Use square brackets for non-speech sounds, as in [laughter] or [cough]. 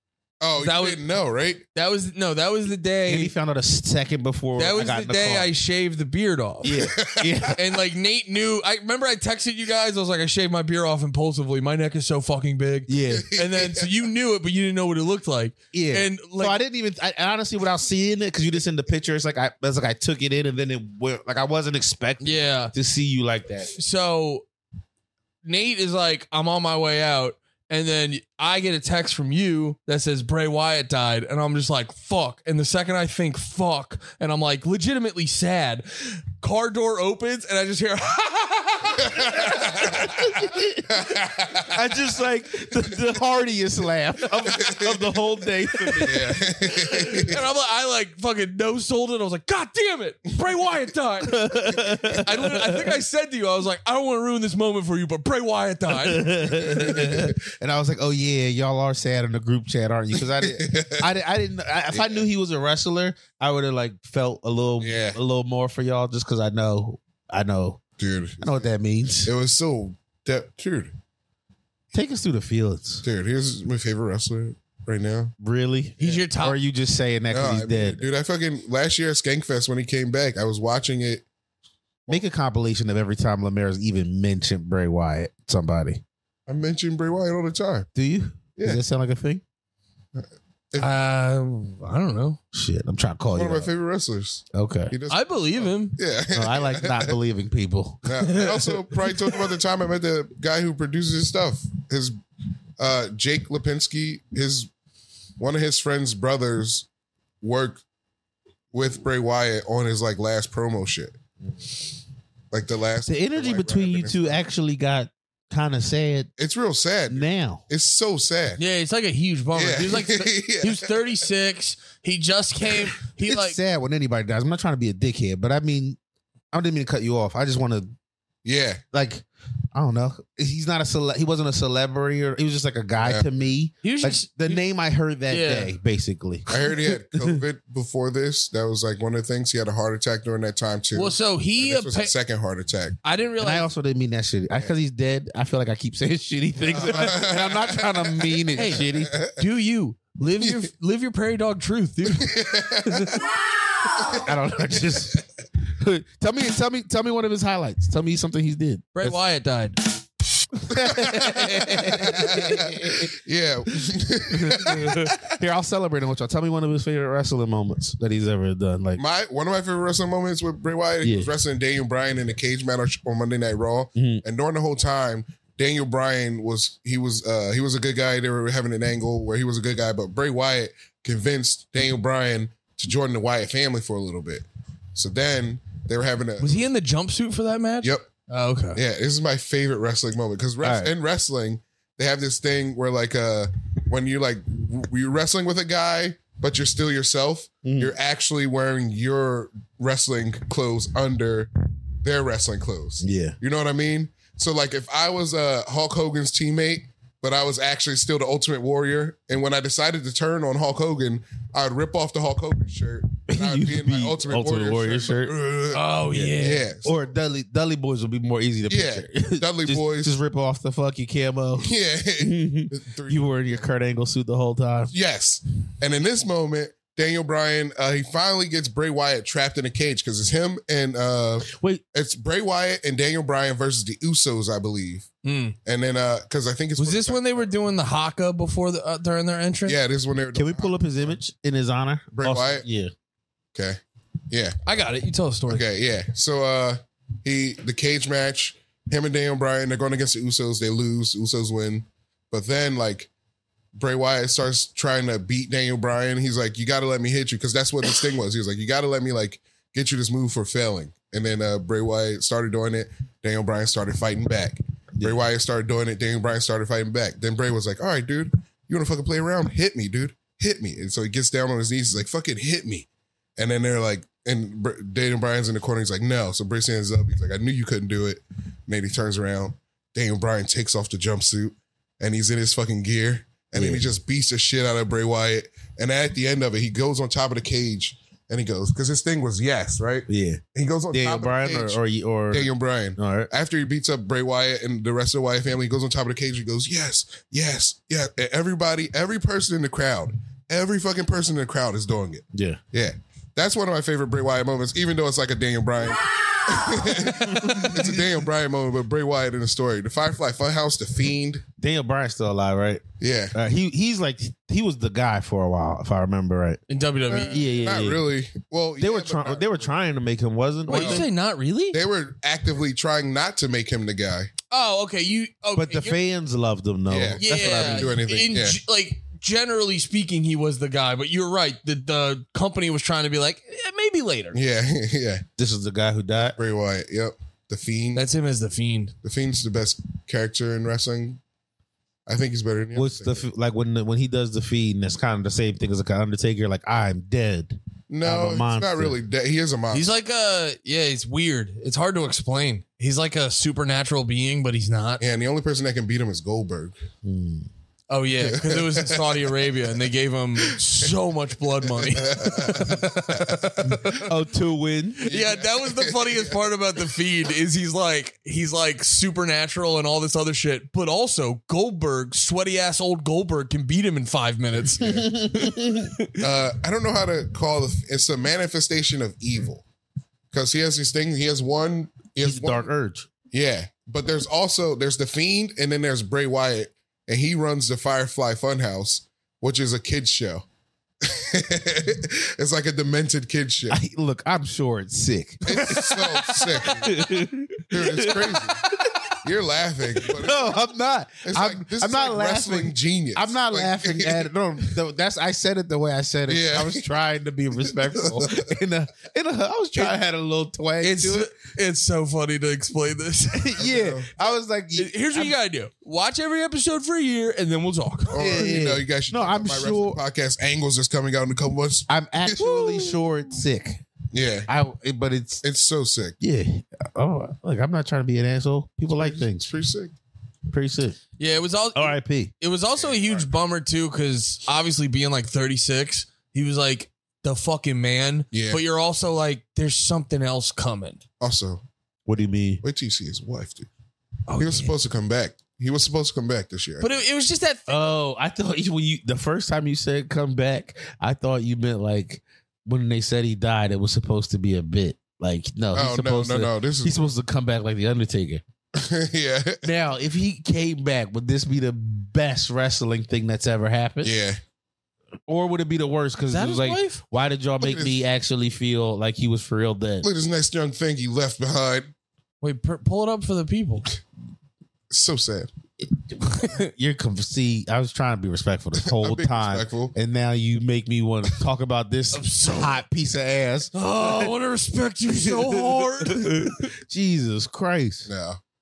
Oh, That you was- didn't know, right? that was no, that was the And he day found out a second before that was I got the, in day car. I shaved the beard off. [laughs] yeah yeah. And like Nate knew, I remember I texted you guys. I was like, I shaved my beard off impulsively. My neck is so fucking big. Yeah, And then so you knew it, but you didn't know what it looked like. yeah. And like, so I didn't even. I, and honestly, without seeing it, because you just in the picture, it's like I, it's like I took it in, and then it went. Like I wasn't expecting yeah. to see you like that. so Nate is like, I'm on my way out. And then I get a text from you that says Bray Wyatt died. And I'm just like, fuck. And the second I think fuck, and I'm like legitimately sad, car door opens and I just hear, [laughs] I just like the, the heartiest laugh of, of the whole day for me. [laughs] yeah. and I'm like, I like fucking no sold it. I was like, God damn it. Bray Wyatt died. I, lit- I think I said to you, I was like, I don't want to ruin this moment for you, but Bray Wyatt [laughs] died. and I was like, "Oh yeah, y'all are sad in the group chat, aren't you?" Because I didn't, I, didn't- I didn't. I, if I knew he was a wrestler, I would have like felt a little, Yeah. a little more for y'all, just because I know, I know, dude, I know what that means. it was so. That, dude, Take us through the feelings, dude, here's my favorite wrestler right now. really. He's your Or are you just saying that because No, he's Oh, I mean, dead? Dude, I fucking last year at Skankfest when he came back, I was watching it. Make a compilation of every time Lemaire's even mentioned Bray Wyatt. Somebody, I mentioned Bray Wyatt all the time. do you? Yeah. Does that sound like a thing? Uh, I don't know. Shit, I'm trying to call One of you. my out. favorite wrestlers. okay, He does. I believe him. yeah. No, I like not believing people. [laughs] Now, I also probably talked about the time I met the guy who produces his stuff. His uh Jake Lipinski, his one of his friends' brothers worked with Bray Wyatt on his like last promo shit. Like the last The energy Like, between you rapping two actually got kind of sad it's real sad. now. It's so sad. Yeah, it's like a huge bummer. Yeah. [laughs] He was like, Yeah. he was 36. He just came. He it's like, sad when anybody dies. I'm not trying to be a dickhead, but I mean, I didn't mean to cut you off. I just want to Yeah. like, I don't know. He's not a cele- He wasn't a celebrity, or he was just like a guy Yeah. to me. he was Like just, the name I heard that Yeah. day, basically. I heard he had COVID before this. That was like one of the things. He had a heart attack during that time too. well, so And he, this was appa- his second heart [laughs] attack. I didn't And I realize, also didn't mean that shitty. Because he's dead, I feel like I keep saying [laughs] shitty things, and I'm not trying to mean it Hey. shitty. do you live your, live your prairie dog truth, dude? I don't know. [laughs] Just tell me, tell me, tell me one of his highlights. Tell me something he [laughs] did. Bray Wyatt died. yeah. [laughs] [laughs] Here, I'll celebrate him with y'all. Tell me one of his favorite wrestling moments that he's ever done. Like, My one of my favorite wrestling moments with Bray Wyatt, he Yeah. was wrestling Daniel Bryan in the cage match on Monday Night Raw, Mhm. and during the whole time, Daniel Bryan was he was uh he was a good guy. They were having an angle where he was a good guy, but Bray Wyatt convinced Daniel Bryan to join the Wyatt family for a little bit. So then they were having a Was he in the jumpsuit for that match? Yep. Oh, okay. Yeah, this is my favorite wrestling moment because All right. in wrestling they have this thing where like uh when you like w- you're wrestling with a guy but you're still yourself, Mhm. you're actually wearing your wrestling clothes under their wrestling clothes. Yeah. You know what I mean? So like if I was uh, Hulk Hogan's teammate, but I was actually still the Ultimate Warrior, and when I decided to turn on Hulk Hogan, I'd rip off the Hulk Hogan shirt. [laughs] And I'd You'd be in my be Ultimate, Ultimate Warrior, Warrior shirt. Oh [laughs] yeah. yeah. yeah. So- Or Dudley Dudley Boys would be more easy to Yeah, picture. [laughs] Dudley just, Boys. Just rip off the fucking camo. [laughs] yeah. [laughs] you Three- were in your Kurt Angle suit the whole time. Yes. And in this moment, Daniel Bryan, uh, he finally gets Bray Wyatt trapped in a cage because it's him and uh, Wait. it's Bray Wyatt and Daniel Bryan versus the Usos, I believe. Mm. And then uh, because I think it's Was this when they were doing the haka before the, uh, during their entrance? Yeah, this is when they were. Can we pull up his image in his honor? Bray Wyatt? Yeah. Okay. Yeah. I got it. You tell the story. Okay. Yeah. So uh, he the cage match, him and Daniel Bryan, they're going against the Usos. They lose. The Usos win. But then like Bray Wyatt starts trying to beat Daniel Bryan. He's like, "You got to let me hit you," because that's what this thing was. He was like, "You got to let me like get you this move for failing." And then uh, Bray Wyatt started doing it. Daniel Bryan started fighting back. Bray Wyatt started doing it. Daniel Bryan started fighting back. Then Bray was like, "All right, dude, you want to fucking play around? Hit me, dude. Hit me." And so he gets down on his knees. He's like, "Fucking hit me." And then they're like, and Br- Daniel Bryan's in the corner. He's like, no. So Bray stands up. He's like, I knew you couldn't do it. And then he turns around. Daniel Bryan takes off the jumpsuit and he's in his fucking gear. And then he just beats the shit out of Bray Wyatt. And at the end of it, he goes on top of the cage and he goes, because his thing was yes, right? Yeah. He goes on Daniel top Bryan of the cage. or or, or Daniel Bryan all right. after he beats up Bray Wyatt and the rest of the Wyatt family, he goes on top of the cage. He goes, "Yes, yes, yeah." And everybody, every person in the crowd, every fucking person in the crowd is doing it. Yeah. yeah. That's one of my favorite Bray Wyatt moments, even though it's like a Daniel Bryan. [laughs] it's a Daniel Bryan moment, but Bray Wyatt in the story. The Firefly Funhouse, the Fiend. Daniel Bryan's still alive, right? Yeah, Uh, he he's like he was the guy for a while, if I remember right. In E. Uh, WWE. Yeah, yeah, not yeah. really. Well, They were trying. trying. They were trying to make him, wasn't? Wait, you they? say not really? They were actively trying not to make him the guy. Oh, okay. You. Okay, But the you're- fans loved him though. Yeah. Yeah. That's what I mean. Do anything, In yeah. g- like generally speaking, he was the guy. But you're right. The the company was trying to be like eh, maybe later. Yeah, [laughs] yeah. This is the guy who died. Bray Wyatt. Yep. The Fiend. That's him as the fiend. The Fiend's the best character in wrestling. I think he's better than the What's the Undertaker. f- like when the, when he does the feed? And that's kind of the same thing as like an Undertaker. Like I'm dead. I'm no? a He's monster. not really. Dead. He is a monster. He's like a yeah. It's weird. It's hard to explain. He's like a supernatural being, but he's not. and the only person that can beat him is Goldberg. [laughs] Hmm. Oh yeah, because it was in Saudi Arabia, and they gave him so much blood [laughs] money. Oh, to win. Yeah, that was the funniest part about the feed is he's like he's like supernatural and all this other shit, but also Goldberg, sweaty ass old Goldberg can beat him in five minutes. Uh, I don't know how to call the. It's a manifestation of evil because he has these things. He has one. He has He's one, dark urge. Yeah, but there's also there's the Fiend, and then there's Bray Wyatt, and he runs the Firefly Funhouse, which is a kids show. [laughs] it's like a demented kids show. [laughs] I, look, I'm sure it's [laughs] sick. It's so sick, dude. It's [laughs] crazy. You're laughing, but it's No, I'm not. It's I'm, like this I'm is not like wrestling laughing. genius. I'm not Like- [laughs] laughing at it. No, no, that's I said it the way I said it. Yeah. I was trying to be [laughs] respectful. In a, in a, I was trying to have a little twang It's to it. it's so funny to explain this. [laughs] yeah, I was like, Here's what you gotta do: watch every episode for a year, and then we'll talk. Or, Yeah, you yeah. know, you guys should No, check out I'm my wrestling sure- podcast angles is coming out in a couple months. I'm actually sure it's sick. Yeah, I, but it's it's so sick. yeah. Oh, look, I'm not trying to be an asshole. People like It's things. pretty sick. Pretty sick. Yeah, it was all. R.I.P. It was also a huge bummer too, because obviously being like 36, he was like the fucking man. Yeah. But you're also like, there's something else coming. Also, What do you mean? wait till you see his wife, dude. Oh, he was yeah. supposed to come back. He was supposed to come back this year. But it, it was just that. Oh, I thought you, when you the first time you said come back, I thought you meant like when they said he died, it was supposed to be a bit. Like no, he's oh no, supposed no, to. no! This He's is supposed to come back like the Undertaker. [laughs] yeah, Now, if he came back, would this be the best wrestling thing that's ever happened, yeah. or would it be the worst? Because Is it that was his like, wife? why did y'all Look at make me actually feel like he was for real dead? Look at this next young thing he left behind. Wait, per, pull it up for the people. It's so sad. You're conf- see, I was trying to be respectful this whole being time, respectful. and now you make me want to talk about [laughs] this hot piece of ass. [laughs] Oh, I want to respect you so hard. Jesus Christ, No.